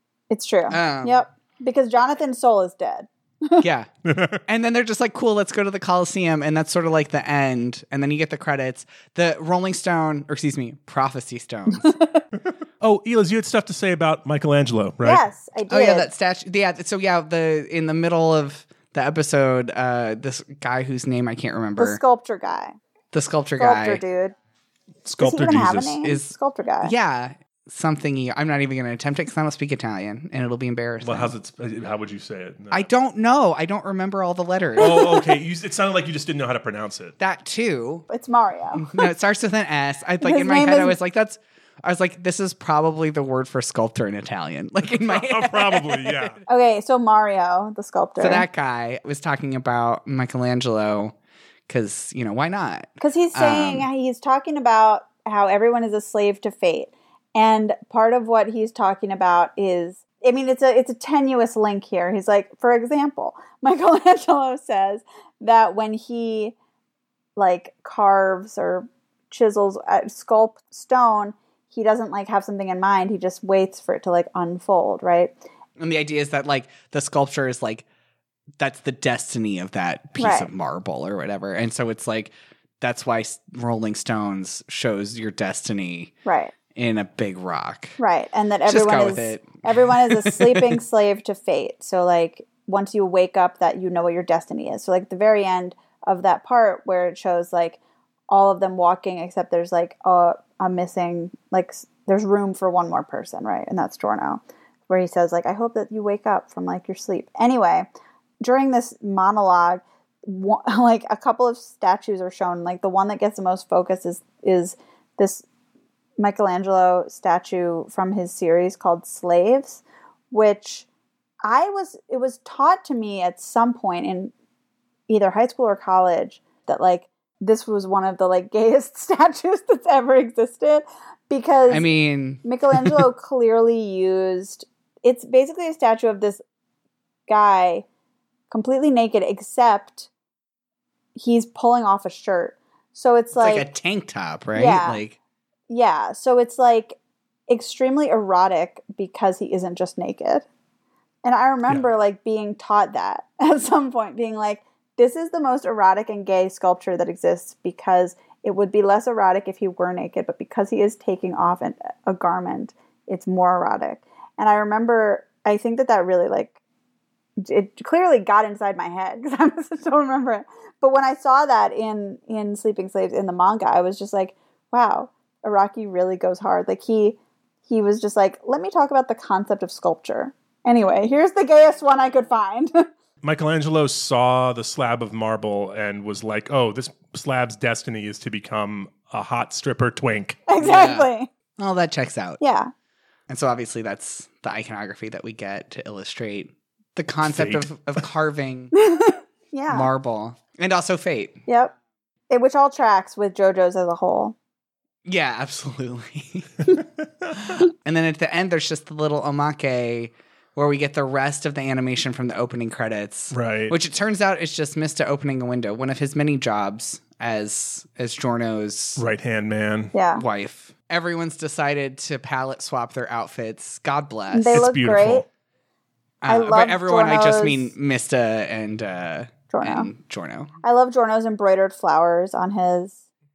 It's true. Um, yep. Because Jonathan's soul is dead. yeah. and then they're just like, cool, let's go to the Coliseum. And that's sort of like the end. And then you get the credits. The Rolling Stone, or excuse me, Prophecy Stones. Oh, Elas, you had stuff to say about Michelangelo, right? Yes, I did. oh, yeah, that statue. Yeah. So, yeah, the in the middle of the episode, uh, this guy whose name I can't remember, the the, sculpture guy, sculpture, sculptor guy. dude. Does he Sculptor even have a Jesus. name? is- sculptor guy. Yeah. Something. e, I'm not even going to attempt it because I don't speak Italian and it'll be embarrassing. Well, how's it? How would you say it? No. I don't know. I don't remember all the letters. oh, okay. You, it sounded like you just didn't know how to pronounce it. That too. It's Mario. No, it starts with an S. I like His in my name head, I is- was like, that's. I was like, this is probably the word for sculptor in Italian. Like in my Oh, probably, yeah. Okay, so Mario, the sculptor. So that guy was talking about Michelangelo because, you know, why not? Because he's saying Um, he's talking about how everyone is a slave to fate, and part of what he's talking about is I mean, it's a it's a tenuous link here. He's like, for example, Michelangelo says that when he like carves or chisels uh, sculpt stone, he doesn't like have something in mind. He just waits for it to like unfold, right? And the idea is that like the sculpture is like that's the destiny of that piece Right. of marble or whatever. And so it's like that's why S- Rolling Stones shows your destiny Right. in a big rock. Right. And that Just everyone go is with it. everyone is a sleeping slave to fate. So like once you wake up that you know what your destiny is. So like at the very end of that part where it shows like all of them walking except there's like a, a missing like s- there's room for one more person, right? And that's Jorno. Where he says like I hope that you wake up from like your sleep. Anyway, during this monologue one, like a couple of statues are shown like the one that gets the most focus is is this Michelangelo statue from his series called Slaves, which I was it was taught to me at some point in either high school or college that like this was one of the like gayest statues that's ever existed because I mean, Michelangelo clearly used it's basically a statue of this guy completely naked except he's pulling off a shirt. So it's, it's like, a tank top, right? Yeah. Like yeah, so it's like extremely erotic because he isn't just naked. And I remember like being taught that at some point, being like, this is the most erotic and gay sculpture that exists because it would be less erotic if he were naked, but because he is taking off an, a garment, it's more erotic. And I remember, I think that that really like, it clearly got inside my head because I just don't remember it. But when I saw that in in Sleeping Slaves in the manga, I was just like, wow, Iraqi really goes hard. Like he he was just like, let me talk about the concept of sculpture. Anyway, here's the gayest one I could find. Michelangelo saw the slab of marble and was like, "Oh, this slab's destiny is to become a hot stripper twink." exactly. all that checks out. Yeah. And so obviously that's the iconography that we get to illustrate the concept Fate. of, of carving Yeah. marble and also fate. yep. It, which all tracks with JoJo's as a whole. Yeah, absolutely. and then at the end, there's just the little omake where we get the rest of the animation from the opening credits, Right. which it turns out is just Mista opening a window, one of his many jobs as as Jorno's right hand man. Yeah. wife. Everyone's decided to palette swap their outfits. God bless. They It's look great. beautiful. I Uh, by love everyone. I just Jorno's- mean Mista and uh, Jorno. and Jorno. I love Jorno's embroidered flowers on his.